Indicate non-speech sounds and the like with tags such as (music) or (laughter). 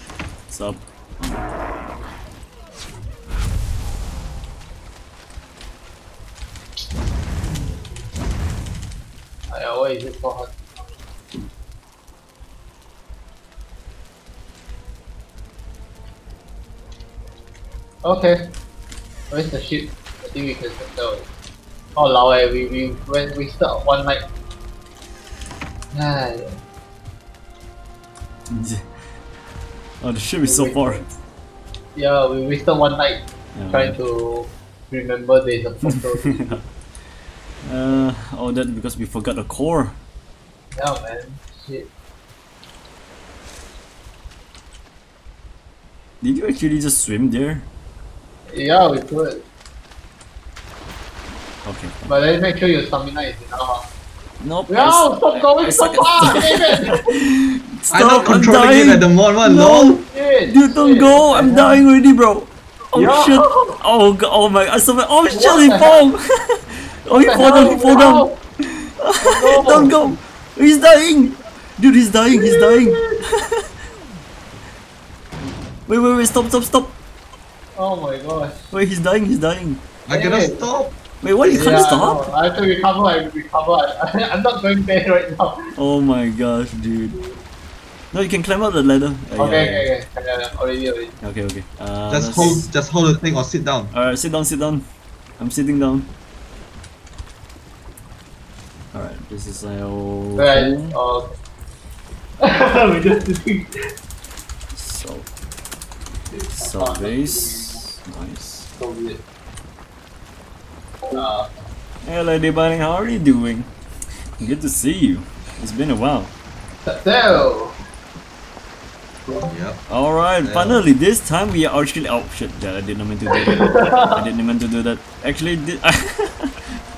Okay. Where's the ship? I think we can settle it. Oh, lao eh, we, we went wasted one night. Ah, (laughs) oh, the ship is so far. yeah, we wasted one night Yeah. trying to remember there's a portal. Uh, all that because we forgot the core. yeah, man. Shit. Did you actually just swim there? Yeah, we could. Okay. fine. But then make sure your stamina is enough. huh? Nope. No, I s- stop going I so suck far, (laughs) David! I'm Stop! not I'm controlling dying. it at the moment, No. no. Shit, Dude, don't shit. go! I'm dying already, bro. Oh Yeah. shit! Oh god! Oh my! I survived! Oh shit! (laughs) Oh, what He fall! oh, he fall down! He fall down! Oh, no. (laughs) Don't go! He's dying! Dude, he's dying! He's dying! wait, wait, wait! Stop! Stop! Stop! Oh my gosh. Wait, he's dying! He's dying! I cannot Hey. stop. Wait, what? You can't Yeah, stop? no, I have to recover, I recover. I, (laughs) I'm not going there right now. Oh my gosh, dude! No, you can climb up the ladder. Uh, Okay, yeah, okay, okay. Yeah, yeah, already, already. okay, okay. Uh, Just let's- hold, just hold the thing or sit down. Alright, sit down, sit down. I'm sitting down. Alright, this is our Right. home. Oh, (laughs) we just sitting. So, sub base. Nice. So weird. Uh, Hello, Debani, how are you doing? Good to see you. It's been a while. so, Yep. Alright, Yeah. finally, this time we are actually. Oh shit, yeah, I didn't mean to do that. I didn't mean to do that. Actually, did. (laughs)